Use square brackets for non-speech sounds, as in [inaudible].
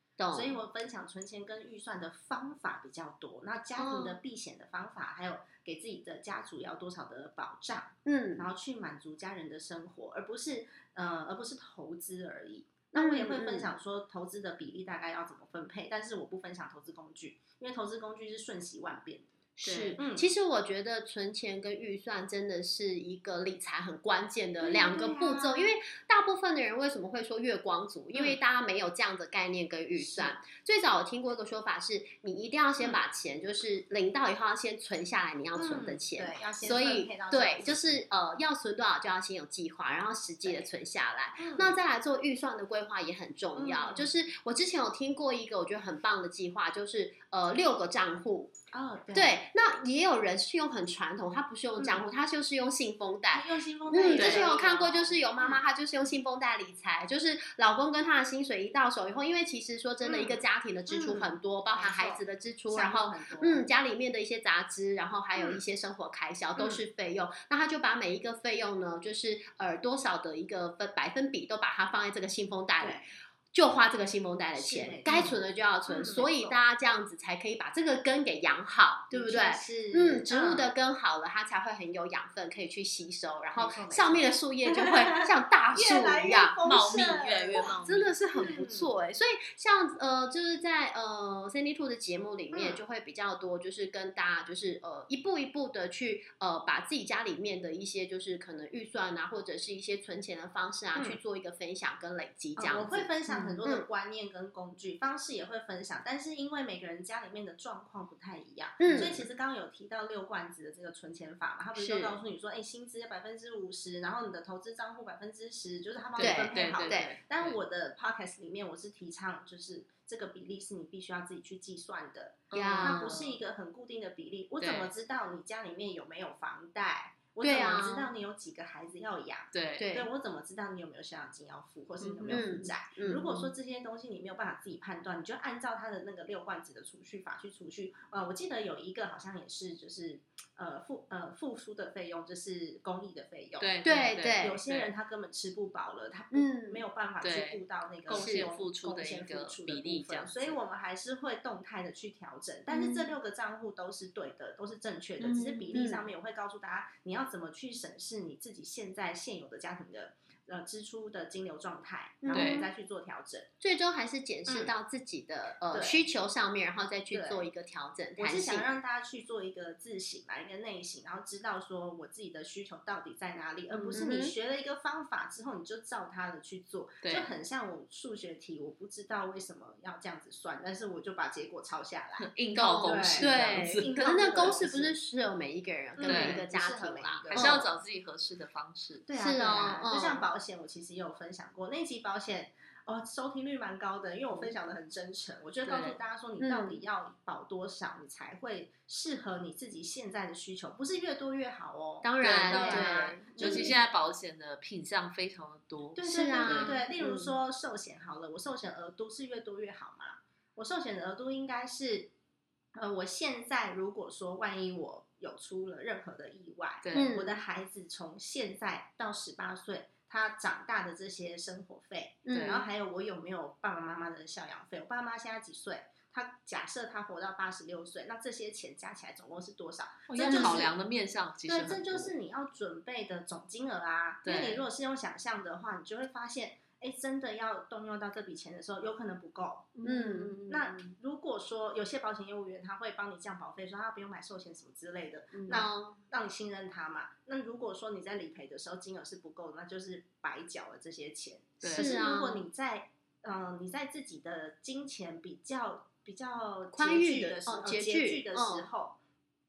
懂？所以我分享存钱跟预算的方法比较多。那家庭哦的避险的方法，还有给自己的家族要多少的保障，嗯然后去满足家人的生活，而不是呃，而不是投资而已。那我也会嗯分享说投资的比例大概要怎么分配，但是我不分享投资工具，因为投资工具是瞬息万变的。是，嗯其实我觉得存钱跟预算真的是一个理财很关键的嗯两个对步啊骤，因为大部分的人为什么会说月光族？因嗯为大家没有这样的概念跟预算。最早我听过一个说法是，你一定要嗯先把钱就是领到以后要先存下来你要存的嗯钱，对，要先所以分配到对，这就嗯样子是呃要存多少就要先有计划，然后实际的存下来。嗯那再来做预算的规划也很重要。嗯就是我之前有听过一个我觉得很棒的计划，就是呃六个账户，哦，对，嗯对，那也有人是用很传统，他不是用账户，他就是用信封袋。用信封袋也可嗯，以哦，之前有看过，就是有妈妈嗯她就是用信封袋理财，就是老公跟她的薪水一到手以后，因为其实说真的，嗯一个家庭的支出很多，包含没错孩子的支嗯，出，然后。项目很多嗯，，家里面的一些杂支，然后还有一些生活开销、都嗯是费用。那她就把每一个费用呢，就是呃多少的一个分百分比，都把它放在这个信封袋里对，就花这个信封袋的是没钱错，该存的就要存。嗯所没以错大家这样子才可以把这个根给养好，对不对？是，嗯，植物的根好了，它才会很有养分，可以去吸收，然后没错没错上面的树叶就会像大树 [laughs] 越来一越样。丰茂密盛越来越茂密，真的是很不嗯错哎、所以像呃，就是在呃 Sandy Two 的节目里面，嗯就会比较多，就是跟大家就是呃一步一步的去呃把自己家里面的一些就是可能预算啊，或者是一些存钱的方式啊，嗯去做一个分享跟累积这呃我样子。会分享很多的嗯观念跟工具、方式，也会分享。但是因为每个人家里面的状况不太一样，嗯所以其实刚刚有提到六罐子的这个存钱法嘛，他不是是就告诉你说，哎、薪资百分之五十，然后你的投资账户百分之十，就是他帮你对分配对好对的。对对，但我的 podcast 里面，我是提倡就是这个比例是你必须要自己去计算的，嗯呀它不是一个很固定的比例。我怎么知道你家里面有没有房贷？我怎对么啊知道你有几个孩子要养？对对对我怎么知道你有没有赡养金要付，或是你有没有负嗯债？嗯如果说这些东西你没有办法自己判断，你就按照他的那个六罐子的储蓄法去储蓄。呃，我记得有一个好像也是就是呃付呃付出的费用，就是公益的费用。对对对对，有些人他根本吃不饱了，他不嗯没有办法去对顾到那个贡献公付出贡的一献付个出比的例部这分样所以子嗯我们还是会动态的去调整。但是这六个账户都是对的，都是正确的，只是比例嗯上面我会告诉大家你要怎么去审视你自己现在现有的家庭的呃支出的金流状态，然后我们对再去做调整。最终还是检视嗯到自己的、呃对需求上面，然后再去对做一个调整。我弹是性想。让大家去做一个自省吧，一个内省，然后知道说我自己的需求到底在哪里，而不是嗯你哼学了一个方法之后你就照它的去做，对就很像我数学题，我不知道为什么要这样子算，但是我就把结果抄下来。硬靠公式这样 [laughs] 子，对，硬可靠是那这个公公式不式是适合每一个人跟嗯每一对个不家适合庭每一啦，个还人是要嗯找自己合适的方式。对啊，是对啊哦就像嗯保险，我其实也有分享过那一集保险。哦，收听率蛮高的，因为我分享的很真诚，我就会告诉对大家说，你嗯到底要保多少，你才会适合你自己现在的需求，不是越多越好哦。当对然当对然，尤其现在保险的品项非常的多，对是对啊对对对，例如嗯说寿险好了，我寿险额度是越多越好嘛？我寿险的额度应该是，呃，我现在如果说万一我有出了任何的意外，对嗯我的孩子从现在到十八岁，他长大的这些生活费，嗯对然后还有我有没有爸爸妈妈的赡养费？我爸妈现在几岁？他假设他活到八十六岁，那这些钱加起来总共是多少？哦这要就是考量的面向其实对，很这就多是你要准备的总金额啊。因对为你如果是用想象的话，你就会发现，哎，真的要动用到这笔钱的时候，有可能不够。嗯那如果说有些保险业务员他会帮你降保费，说他不用买寿险什么之类的，嗯那哦让你信任他嘛。那如果说你在理赔的时候金额是不够的，那就是白缴了这些钱。对可是是啊如果你在嗯、呃你在自己的金钱比较比较宽拮裕据的的时哦拮呃拮据哦据的时候，